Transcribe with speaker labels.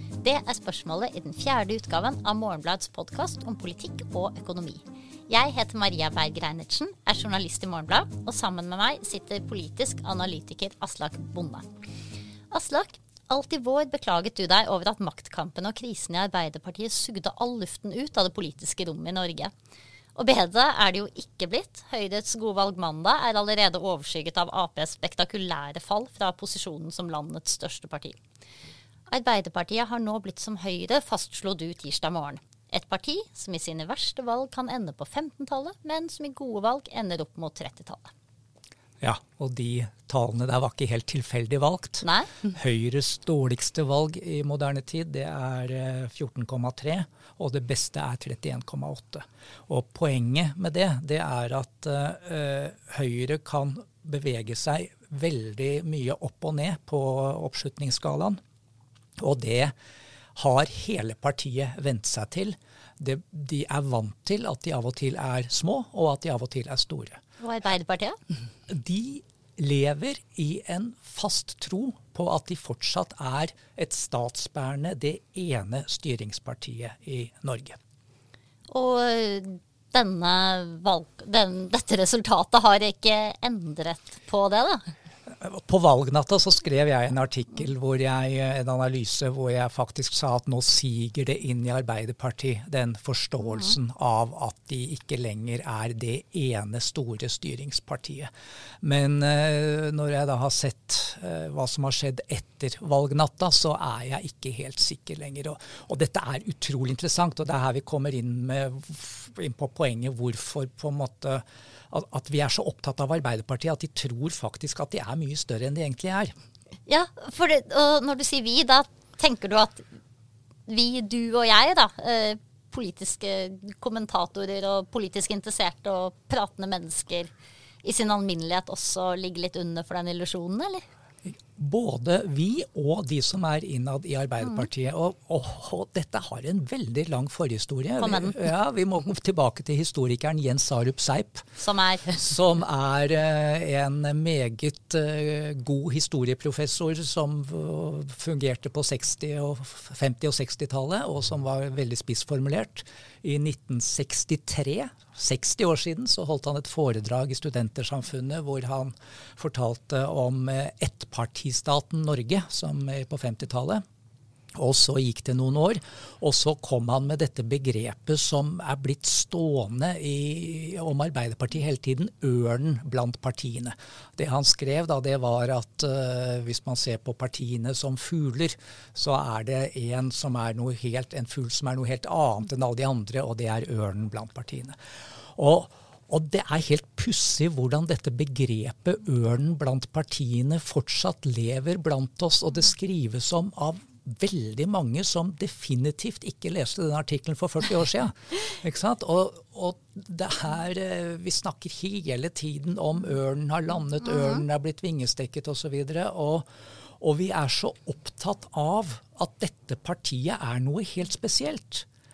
Speaker 1: Det er spørsmålet i den fjerde utgaven av Morgenblads podkast om politikk og økonomi. Jeg heter Maria Berg Reinertsen, er journalist i Morgenblad, og sammen med meg sitter politisk analytiker Aslak Bonde. Aslak, alt i vår beklaget du deg over at maktkampen og krisen i Arbeiderpartiet sugde all luften ut av det politiske rommet i Norge. Og bedre er det jo ikke blitt. Høyrets gode valg mandag er allerede overskygget av Aps spektakulære fall fra posisjonen som landets største parti. Arbeiderpartiet har nå blitt som Høyre fastslo du tirsdag morgen. Et parti som i sine verste valg kan ende på 15-tallet, men som i gode valg ender opp mot 30-tallet.
Speaker 2: Ja, og de tallene der var ikke helt tilfeldig valgt.
Speaker 1: Nei.
Speaker 2: Høyres dårligste valg i moderne tid, det er 14,3, eh, og det beste er 31,8. Og poenget med det, det er at uh, Høyre kan bevege seg veldig mye opp og ned på oppslutningsskalaen. Og det har hele partiet vent seg til. Det, de er vant til at de av og til er små, og at de av og til er store.
Speaker 1: Og Arbeiderpartiet?
Speaker 2: De lever i en fast tro på at de fortsatt er et statsbærende, det ene styringspartiet i Norge.
Speaker 1: Og denne valg, den, dette resultatet har ikke endret på det, da?
Speaker 2: På valgnatta så skrev jeg en artikkel, hvor jeg, en analyse, hvor jeg faktisk sa at nå siger det inn i Arbeiderpartiet den forståelsen mm. av at de ikke lenger er det ene store styringspartiet. Men uh, når jeg da har sett uh, hva som har skjedd etter valgnatta, så er jeg ikke helt sikker lenger. Og, og dette er utrolig interessant, og det er her vi kommer inn, med, inn på poenget hvorfor på en måte at, vi er så opptatt av Arbeiderpartiet at de tror faktisk at de er mye større enn de egentlig er.
Speaker 1: Ja, det, og når du sier vi, da tenker du at vi, du og jeg, da, eh, politiske kommentatorer og politisk interesserte og pratende mennesker i sin alminnelighet også ligger litt under for den illusjonen, eller?
Speaker 2: Både vi og de som er innad i Arbeiderpartiet. Mm. Og, og, og, dette har en veldig lang forhistorie. Vi, ja, vi må tilbake til historikeren Jens Sarup Seip.
Speaker 1: Som er?
Speaker 2: Som er uh, en meget uh, god historieprofessor som uh, fungerte på 60-, og 50- og 60-tallet, og som var veldig spissformulert. I 1963 60 år siden så holdt han et foredrag i Studentersamfunnet hvor han fortalte om eh, ettpartistaten Norge som på 50-tallet. Og så gikk det noen år, og så kom han med dette begrepet som er blitt stående i, om Arbeiderpartiet hele tiden, ørnen blant partiene. Det han skrev, da, det var at uh, hvis man ser på partiene som fugler, så er det en som er noe helt, en fugl som er noe helt annet enn alle de andre, og det er ørnen blant partiene. Og og det er helt pussig hvordan dette begrepet ørnen blant partiene fortsatt lever blant oss, og det skrives om av veldig mange som definitivt ikke leste den artikkelen for 40 år siden. Ikke? Og, og det her, eh, Vi snakker hele tiden om ørnen har landet, mhm. ørnen er blitt vingestekket osv. Og, og vi er så opptatt av at dette partiet er noe helt spesielt